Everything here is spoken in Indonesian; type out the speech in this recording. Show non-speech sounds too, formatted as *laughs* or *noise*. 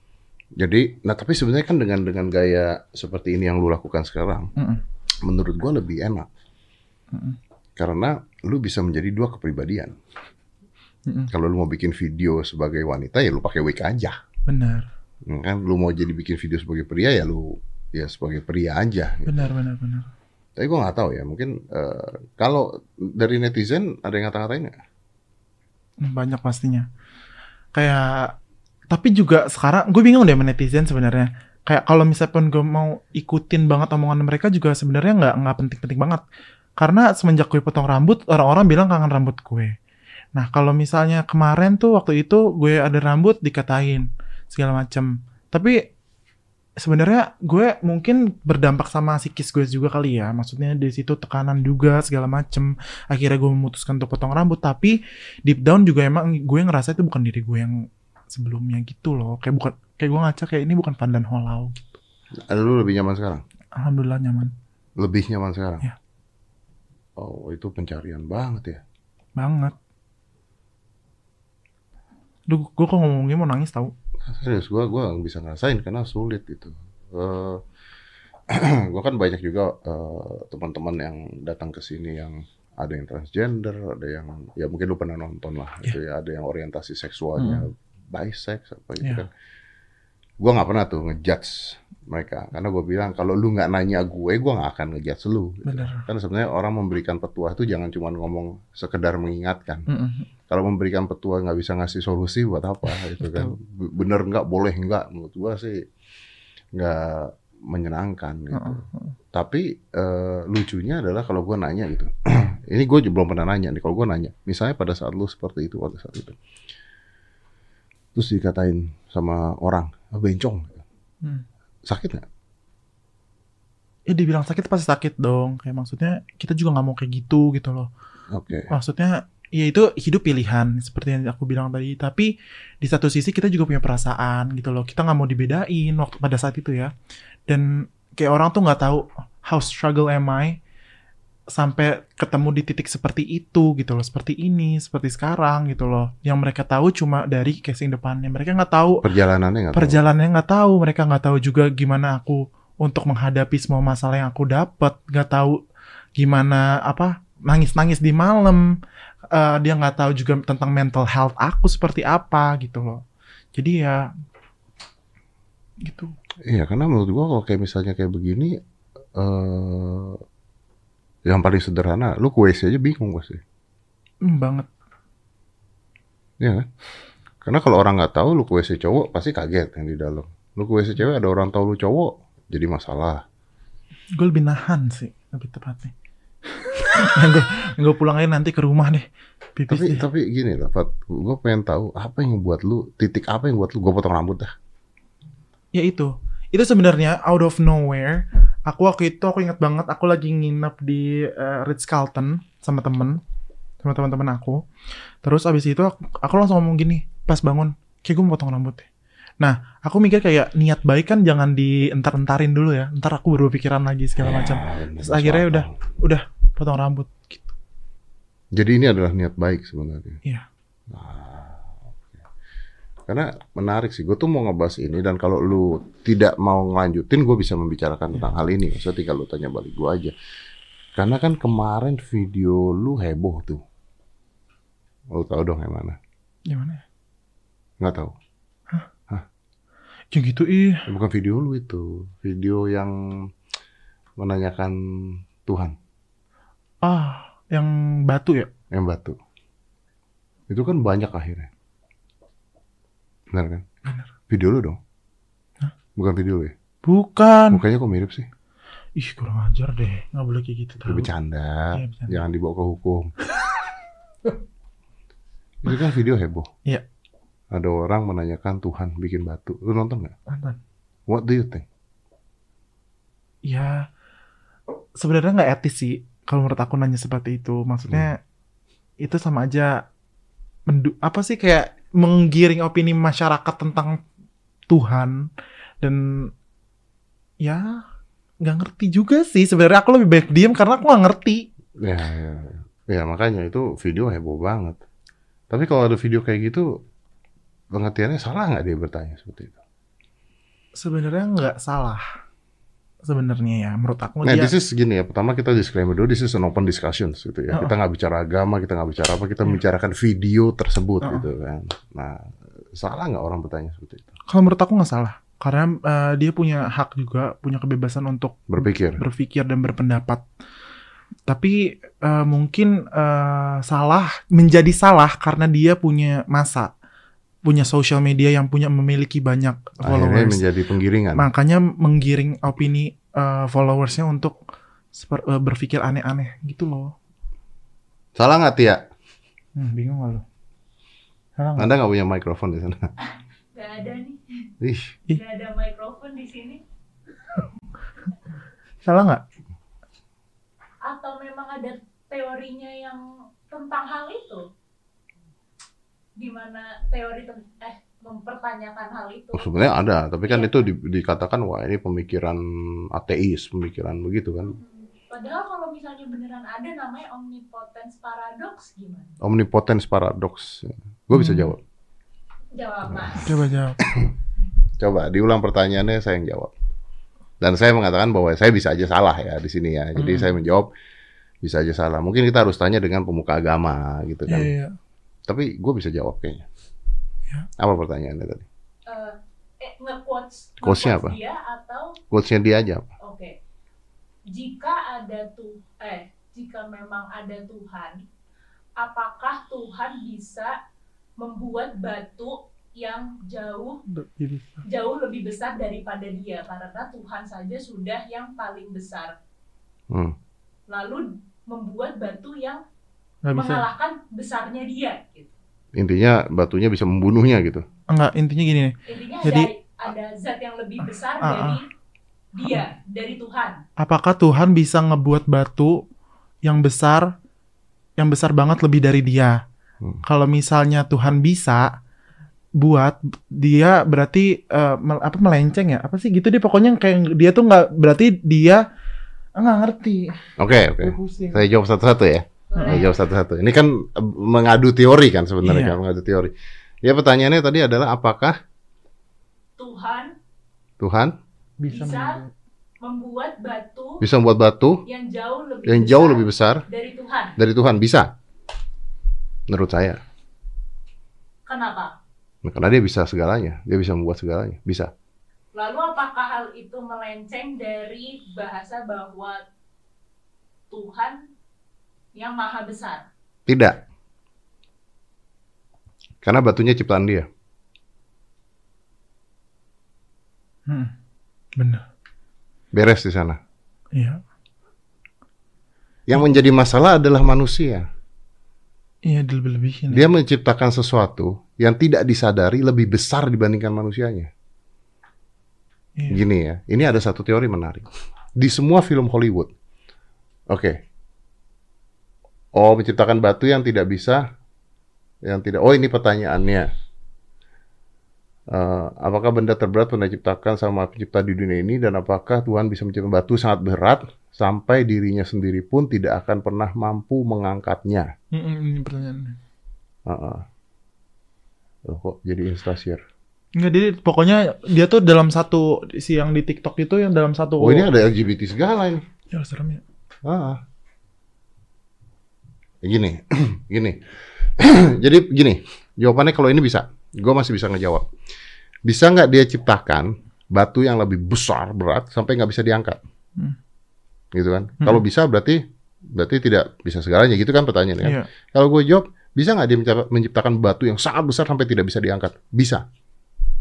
Jadi, nah tapi sebenarnya kan dengan dengan gaya seperti ini yang lu lakukan sekarang, Mm-mm. menurut gua lebih enak. Mm-mm. Karena lu bisa menjadi dua kepribadian. Mm-mm. Kalau lu mau bikin video sebagai wanita ya lu pakai wig aja. Benar, Ya Kan lu mau jadi bikin video sebagai pria ya lu ya sebagai pria aja. gitu. benar, benar, benar. Tapi gua nggak tahu ya, mungkin eh, kalau dari netizen ada yang ngata-ngatain nggak? Hmm, Banyak pastinya. Kayak tapi juga sekarang gue bingung deh sama netizen sebenarnya. Kayak kalau misalkan gue mau ikutin banget omongan mereka juga sebenarnya nggak nggak penting-penting banget. Karena semenjak gue potong rambut, orang-orang bilang kangen rambut gue. Nah, kalau misalnya kemarin tuh waktu itu gue ada rambut dikatain segala macem. Tapi sebenarnya gue mungkin berdampak sama psikis gue juga kali ya. Maksudnya di situ tekanan juga segala macem. Akhirnya gue memutuskan untuk potong rambut. Tapi deep down juga emang gue ngerasa itu bukan diri gue yang sebelumnya gitu loh. Kayak bukan kayak gue ngaca kayak ini bukan Pandan Holau. Lu lebih nyaman sekarang? Alhamdulillah nyaman Lebih nyaman sekarang? Iya. Oh itu pencarian banget ya. banget. Duh, gue kok ngomongnya mau nangis tau. Serius gue gua nggak bisa ngerasain karena sulit gitu. Eh *clears throat* gue kan banyak juga eh, teman-teman yang datang ke sini yang ada yang transgender, ada yang ya mungkin lu pernah nonton lah gitu ya, ada yang orientasi seksualnya bisex apa gitu Iya. kan. Gue nggak pernah tuh ngejudge mereka karena gue bilang kalau lu nggak nanya gue, gue nggak akan ngejudge lu. gitu. Bener. Kan sebenarnya orang memberikan petua itu jangan cuma ngomong sekedar mengingatkan Mm-mm. kalau memberikan petua nggak bisa ngasih solusi buat apa gitu kan B- bener nggak boleh nggak menurut gua sih nggak menyenangkan gitu Mm-mm. tapi eh, lucunya adalah kalau gua nanya gitu *clears throat* ini gue belum pernah nanya nih kalau gua nanya misalnya pada saat lu seperti itu pada saat itu terus dikatain sama orang "Ah, bencong Hmm. sakit nggak Ya dibilang sakit pasti sakit dong. Kayak maksudnya kita juga nggak mau kayak gitu gitu loh. oke maksudnya ya itu hidup pilihan seperti yang aku bilang tadi tapi di satu sisi kita juga punya perasaan gitu loh kita nggak mau dibedain waktu pada saat itu ya dan kayak orang tuh nggak tahu how struggle am I sampai ketemu di titik seperti itu gitu loh seperti ini seperti sekarang gitu loh yang mereka tahu cuma dari casing depannya mereka nggak tahu perjalanannya nggak tahu. perjalanannya nggak tahu mereka nggak tahu juga gimana aku untuk menghadapi semua masalah yang aku dapat nggak tahu gimana apa nangis-nangis di malam Eh, dia nggak tahu juga tentang mental health aku seperti apa gitu loh jadi ya gitu Iya, karena menurut gua kalau kayak misalnya kayak begini, eh yang paling sederhana, lu ke WC aja bingung pasti, Hmm, banget Iya kan? Karena kalau orang nggak tahu lu ke WC cowok, pasti kaget yang di dalam. Lu ke WC cewek ada orang tahu lu cowok, jadi masalah. gue lebih nahan sih lebih tepatnya *laughs* gue gue pulang aja nanti ke rumah deh pipis Tapi deh. tapi gini lah, Fat, gua pengen tahu apa yang buat lu titik apa yang buat lu gua potong rambut dah. ya itu itu sebenarnya out of nowhere aku waktu itu aku ingat banget aku lagi nginep di eh, Ritz Carlton sama temen sama teman-teman aku terus abis itu aku, aku langsung ngomong gini pas bangun kayak gue mau potong rambut deh nah aku mikir kayak niat baik kan jangan dientar-entarin dulu ya ntar aku berubah pikiran lagi Ya, segala macam Terus akhirnya udah. udah potong rambut gitu Jadi ini adalah niat baik sebenarnya. Iya. Nah, oke. Karena menarik sih, gue tuh mau ngebahas ini dan kalau lu tidak mau ngelanjutin, gue bisa membicarakan tentang hal ini. Maksudnya tinggal lu tanya balik gue aja. Karena kan kemarin video lu heboh tuh. Lu tahu dong yang mana? gimana ya Nggak tahu. ya gitu ih Ya, Bukan video lu itu, video yang menanyakan Tuhan ah yang batu ya yang batu. Itu kan banyak akhirnya. Benar kan? Video lu dong. Bukan video lu ya? bukan Mukanya kok mirip sih? ih kurang ajar deh nggak boleh kayak gitu Ya, tahu bercanda. Iya, bercanda. Jangan dibawa ke hukum. Itu kan video heboh. Iya. Ada orang menanyakan Tuhan bikin batu. Lu nonton nggak? Mantan. What do you think? ya sebenarnya nggak etis sih kalau menurut aku nanya seperti itu maksudnya itu sama aja mendu apa sih kayak menggiring opini masyarakat tentang Tuhan dan ya nggak ngerti juga sih sebenarnya aku lebih baik diam karena aku nggak ngerti Ya, ya, ya. Ya, makanya itu video heboh banget. Tapi kalau ada video kayak gitu, pengertiannya salah nggak dia bertanya seperti itu? sebenarnya nggak salah sebenarnya ya menurut aku Nah, dia this is gini ya. Pertama kita disclaimer dulu, this is an open discussion gitu ya. Uh-uh. Kita nggak bicara agama, kita nggak bicara apa, kita Iya. membicarakan video tersebut Uh-uh. gitu kan. Nah, salah nggak orang bertanya seperti itu? kalau menurut aku nggak salah karena eh, dia punya hak juga punya kebebasan untuk Berpikir. berpikir dan berpendapat tapi eh, mungkin eh, salah menjadi salah karena dia punya masa punya social media yang punya memiliki banyak Akhirnya followers menjadi penggiringan. makanya menggiring opini eh, followersnya untuk seper- eh, berpikir aneh-aneh gitu loh Salah nggak Tia? Hmm, bingung gak lo Salah nggak? Anda nggak punya mikrofon di sana? *laughs* Gak ada nih, Ih, Ih. gak ada mikrofon di sini. salah nggak Atau memang ada teorinya yang tentang hal itu? Dimana teori ten- eh mempertanyakan hal itu? oh, sebenarnya ada, tapi kan Iya. itu di- dikatakan wah ini pemikiran ateis, pemikiran begitu kan. Hmm, Padahal kalau misalnya beneran ada namanya omnipotence paradox gimana? Omnipotence paradox. Gue bisa Hmm. jawab. Jawab mas. coba jawab Coba diulang pertanyaannya saya yang jawab. Dan saya mengatakan bahwa saya bisa aja salah ya di sini ya. Jadi Hmm. saya menjawab bisa aja salah. Mungkin kita harus tanya dengan pemuka agama gitu Iya, kan. iya. Tapi gue bisa jawab kayaknya. Ya. Apa pertanyaannya tadi? Eh, eh nge-quotes Quotes-nya nge-quotes dia atau Quotes-nya dia aja. apa? oke jika ada tuh eh jika memang ada Tuhan apakah Tuhan bisa membuat batu yang jauh Jadi, jauh lebih besar daripada dia karena Tuhan saja sudah yang paling besar Hmm. lalu membuat batu yang nggak bisa mengalahkan besarnya dia gitu. Intinya batunya bisa membunuhnya gitu. Enggak, intinya gini nih. intinya Jadi- ada, ada zat yang lebih besar Ah, ah. dari dia dari Tuhan Apakah Tuhan bisa ngebuat batu yang besar, yang besar banget lebih dari dia? Hmm. Kalau misalnya Tuhan bisa buat dia berarti eh, mel- apa melenceng ya? Apa sih gitu deh pokoknya kayak dia tuh nggak berarti dia ah, nggak ngerti. Oke, oke. Gue pusing. Saya jawab satu-satu ya. Saya Boleh? jawab satu-satu. Ini kan eh, mengadu teori kan sebenarnya Iya. kan mengadu teori. Ya pertanyaannya tadi adalah apakah Tuhan Tuhan Bisa. Bisa. menurut- membuat batu bisa membuat batu yang jauh lebih yang besar jauh lebih besar dari Tuhan. dari Tuhan bisa? Menurut saya. Kenapa? Nah, Karena dia bisa segalanya, dia bisa membuat segalanya, bisa. Lalu apakah hal itu melenceng dari bahasa bahwa Tuhan yang maha besar? Tidak. Karena batunya ciptaan dia. Hmm. Bener. Beres di sana. Iya. Yang menjadi masalah adalah manusia. Iya dilebih-lebihin. Dia menciptakan sesuatu yang tidak disadari lebih besar dibandingkan manusianya. Iya. Gini ya, ini ada satu teori menarik. Di semua film Hollywood. Oke. Oh, menciptakan batu yang tidak bisa yang tidak. Oh, ini pertanyaannya. Eh, apakah benda terberat pernah diciptakan sama pencipta di dunia ini dan apakah Tuhan bisa menciptakan batu sangat berat sampai dirinya sendiri pun tidak akan pernah mampu mengangkatnya? Mm-mm, ini pertanyaannya. Heeh. Loh, kok jadi instasir? Enggak, jadi pokoknya dia tuh dalam satu si yang di TikTok itu yang dalam satu Oh, ini ada LGBT segala ini. Ya serem ya. Ah. Gini, *clears throat* gini. Jadi gini, jawabannya kalau ini bisa, gue masih bisa ngejawab. Bisa nggak dia ciptakan batu yang lebih besar berat sampai nggak bisa diangkat, Hmm. gitu kan? Hmm. Kalau bisa berarti berarti tidak bisa segalanya, gitu kan pertanyaannya? kan? Iya. Kalau gue jawab, bisa nggak dia mencipta- menciptakan batu yang sangat besar sampai tidak bisa diangkat? Bisa,